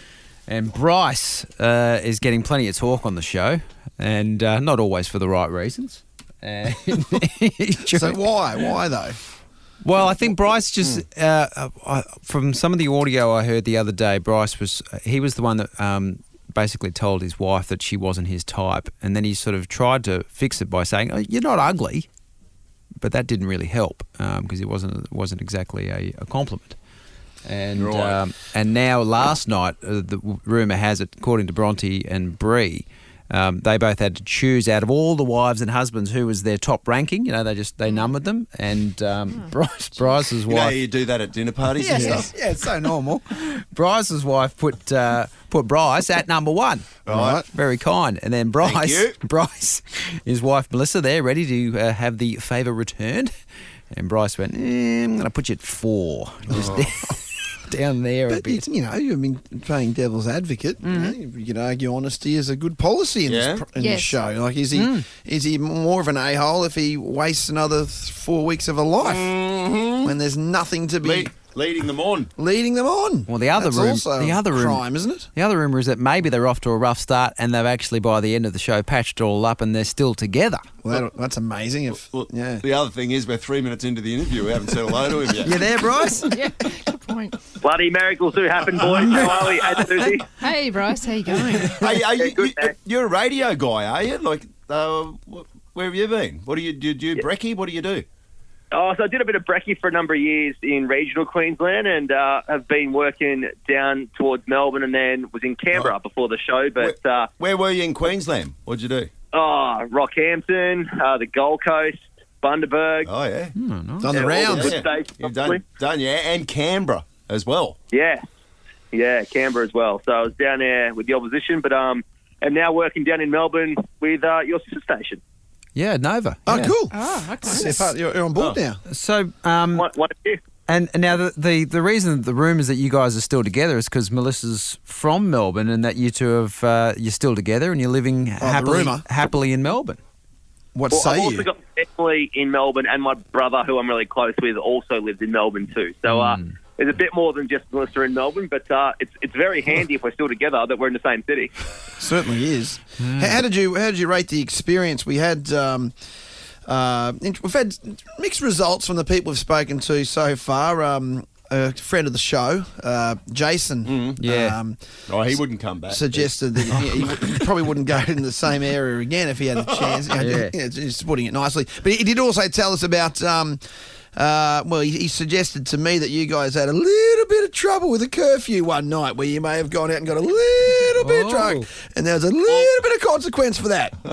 And Bryce uh, is getting plenty of talk on the show, and uh, not always for the right reasons. And- So why? Why though? Hmm. well, I think Bryce just uh, uh, I- from some of the audio I heard the other day, Bryce was uh, he was the one that um, basically told his wife that she wasn't his type, and then he sort of tried to fix it by saying, oh, "You're not ugly," but that didn't really help because it wasn't wasn't exactly a, a compliment. And um, and now last night, uh, the rumor has it, according to Bronte and Bree, um, they both had to choose out of all the wives and husbands who was their top ranking. You know, they just they numbered them, and um, Bryce, Bryce's You know how wife. you do that at dinner parties and stuff. yeah, it's so normal. Bryce's wife put uh, put Bryce at number one. Right. Very kind. And then Bryce, you. Bryce, his wife Melissa, there ready to uh, have the favour returned. And Bryce went, eh, I'm going to put you at four. Just down there a But bit. you, you know, you've been playing devil's advocate. Mm-hmm. You, know, you could argue honesty is a good policy in, Yeah. this, pr- in Yes. this show. Like, is he Mm. is he more of an a hole if he wastes another th- four weeks of a life Mm-hmm. when there's nothing to be Le- leading them on. leading them on? Well, the other That's room, also the other room, crime, isn't it? The other rumor is that maybe they're off to a rough start, and they've actually by the end of the show patched it all up, and they're still together. Well, that, that's amazing. If Well, yeah, The other thing is, we're three minutes into the interview. We haven't said hello to him yet. You there, Bryce? Yeah, good point. Bloody miracles do happen, boys. How are we? Hey, Susie. Hey, Bryce, how you going? Hey, are you, good, man. you, are a radio guy, are you? Like, uh, wh- where have you been? What do you do? Do you brekkie? What do you do? Oh, so I did a bit of brekkie for a number of years in regional Queensland and uh, have been working down towards Melbourne and then was in Canberra before the show. But uh, Oh. Where were you in Queensland? What'd you do? oh, Rockhampton, uh, the Gold Coast, Bundaberg. Oh yeah, on Yeah, the all the rounds. good states, You've probably. done, done, yeah, and Canberra as well. Yeah, yeah, Canberra as well. So I was down there with the opposition, but um, am now working down in Melbourne with uh, your sister station. yeah, Nova. Oh, yeah. Ah, cool. Oh, okay. Step up, You're, you're on board Oh. now. So, Hmm. um, One, one of you. and, and now the, the the reason the rumors that you guys are still together is because Melissa's from Melbourne, and that you two have uh, you're still together, and you're living happily rumour. happily in Melbourne. What Well, I've say also you? got family in Melbourne, and my brother, who I'm really close with, also lives in Melbourne too. So uh, there's a bit more than just Melissa in Melbourne, but uh, it's it's very handy if we're still together that we're in the same city. Certainly is. How, how did you How did you rate the experience? We had. Um, uh, int- we've had mixed results from the people we've spoken to so far. Um, a friend of the show, uh, Jason, Yeah. um, Oh, he wouldn't come back. suggested that he, he w- probably wouldn't go in the same area again if he had a chance. Yeah. yeah, just putting it nicely. But he did also tell us about. Um, uh, well, he, he suggested to me that you guys had a little bit of trouble with a curfew one night where you may have gone out and got a little bit Oh. drunk, and there was a little bit of consequence for that.